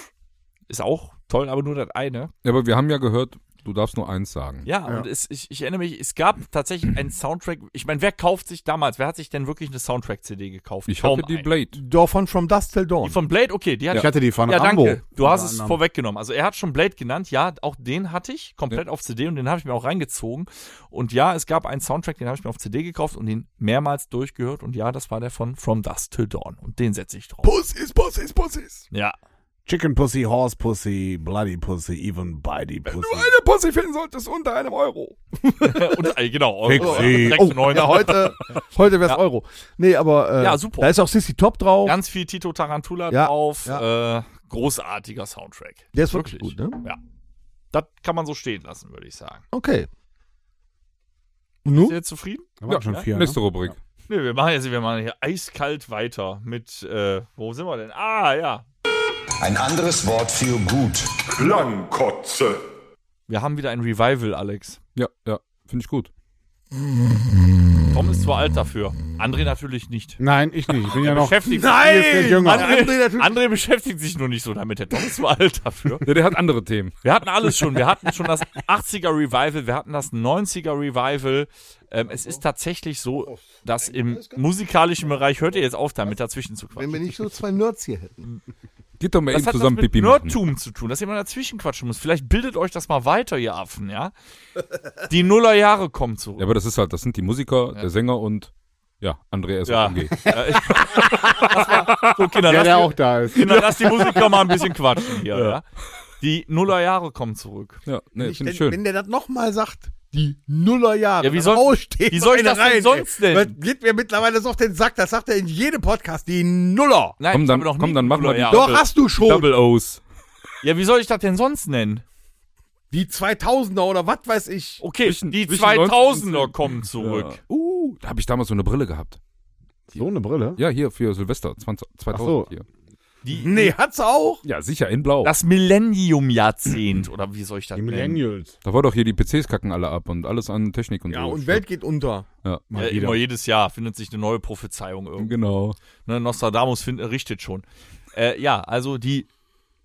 Ist auch toll, aber nur das eine. Ja, aber wir haben ja gehört, du darfst nur eins sagen. Ja, und es, ich, ich erinnere mich, es gab tatsächlich einen Soundtrack. Ich meine, wer kauft sich damals, wer hat sich denn wirklich eine Soundtrack-CD gekauft? Ich Kaum hatte die ein. Blade. Doch von From Dust Till Dawn. Die von Blade, okay, die hatte Ich hatte die von ja, Rambo. danke. Du hast Unter es anderem. vorweggenommen. Also er hat schon Blade genannt. Ja, auch den hatte ich komplett auf CD und den habe ich mir auch reingezogen. Und ja, es gab einen Soundtrack, den habe ich mir auf CD gekauft und den mehrmals durchgehört. Und ja, das war der von From Dusk Till Dawn. Und den setze ich drauf. Pussies, Pussies, Pussies. Ja. Chicken Pussy, Horse Pussy, Bloody Pussy, Even Body Pussy. Pussy finden solltest unter einem Euro. und, äh, genau. Pixie. Oh, oh, Ja, heute, heute wär's Euro. Nee, aber äh, Ja, super. da ist auch Sissy Top drauf. Ganz viel Tito Tarantula Ja, drauf. Äh, großartiger Soundtrack. Der ist wirklich gut, ne? Ja. Das kann man so stehen lassen, würde ich sagen. Okay. Und nun? Seid ihr zufrieden? Da waren schon vier. Nächste Ne? Rubrik. Nee, wir machen jetzt, wir machen hier eiskalt weiter mit, äh, wo sind wir denn? Ah, ja. Ein anderes Wort für gut. Klangkotze. Wir haben wieder ein Revival, Alex. Ja, ja, finde ich gut. Tom ist zwar alt dafür. André natürlich nicht. Nein, ich nicht. Ich bin ja noch. Beschäftigt Nein! Hier ist der Jünger. André, André natürlich- André beschäftigt sich nur nicht so damit. Der Tom ist zwar alt dafür. Ja, der hat andere Themen. Wir hatten alles schon. Wir hatten schon das 80er Revival, wir hatten das 90er Revival. Ähm, es ist tatsächlich so, dass im musikalischen Bereich, hört ihr jetzt auf damit, dazwischen zu quatschen. wir nicht so zwei Nerds hier hätten. Geht doch mal Das eben hat zusammen was mit Pipi machen. Nerdtum zu tun, dass jemand dazwischen quatschen muss. Vielleicht bildet euch das mal weiter, ihr Affen, ja? Die Nullerjahre kommen Ja, zurück. aber das ist halt, das sind die Musiker, der Sänger und ja, André S. Ja. und G. So, Kinder, Der, lasst, der die- auch da ist. Genau. Kinder, lasst die Musiker mal ein bisschen quatschen hier, ja? Die Nullerjahre kommen zurück. Ja, nee, finde ich wenn, schön. der das nochmal sagt, die Nullerjahre. Ja, wie dann soll- hau ich dem wie soll ich eine das denn ey. sonst denn? Das geht mir mittlerweile so auf den Sack, das sagt er in jedem Podcast, die Nuller. Nein, Komm, ich dann- habe noch komm, nie dann machen wir die Nullerjahre. Doch, hast du schon. Double O's. Ja, wie soll ich das denn sonst nennen? Die 2000er oder was weiß ich. Okay, Zwischen- die zwischen 2000er 19. kommen zurück. Ja. Uh, da habe ich damals so eine Brille gehabt. So eine Brille. Ja, hier für Silvester 20, 2000. so. Hier. Nee, hat's auch. Ja, sicher, in Blau. Das Millennium-Jahrzehnt, oder wie soll ich das Die nennen? Millennials. da war doch hier, die PCs kacken alle ab und alles an Technik und Ja, so. und ne? Welt geht unter. Ja. Ja, immer jedes Jahr findet sich eine neue Prophezeiung irgendwo. Genau. Ne, Nostradamus find, richtet schon. Äh, ja, also die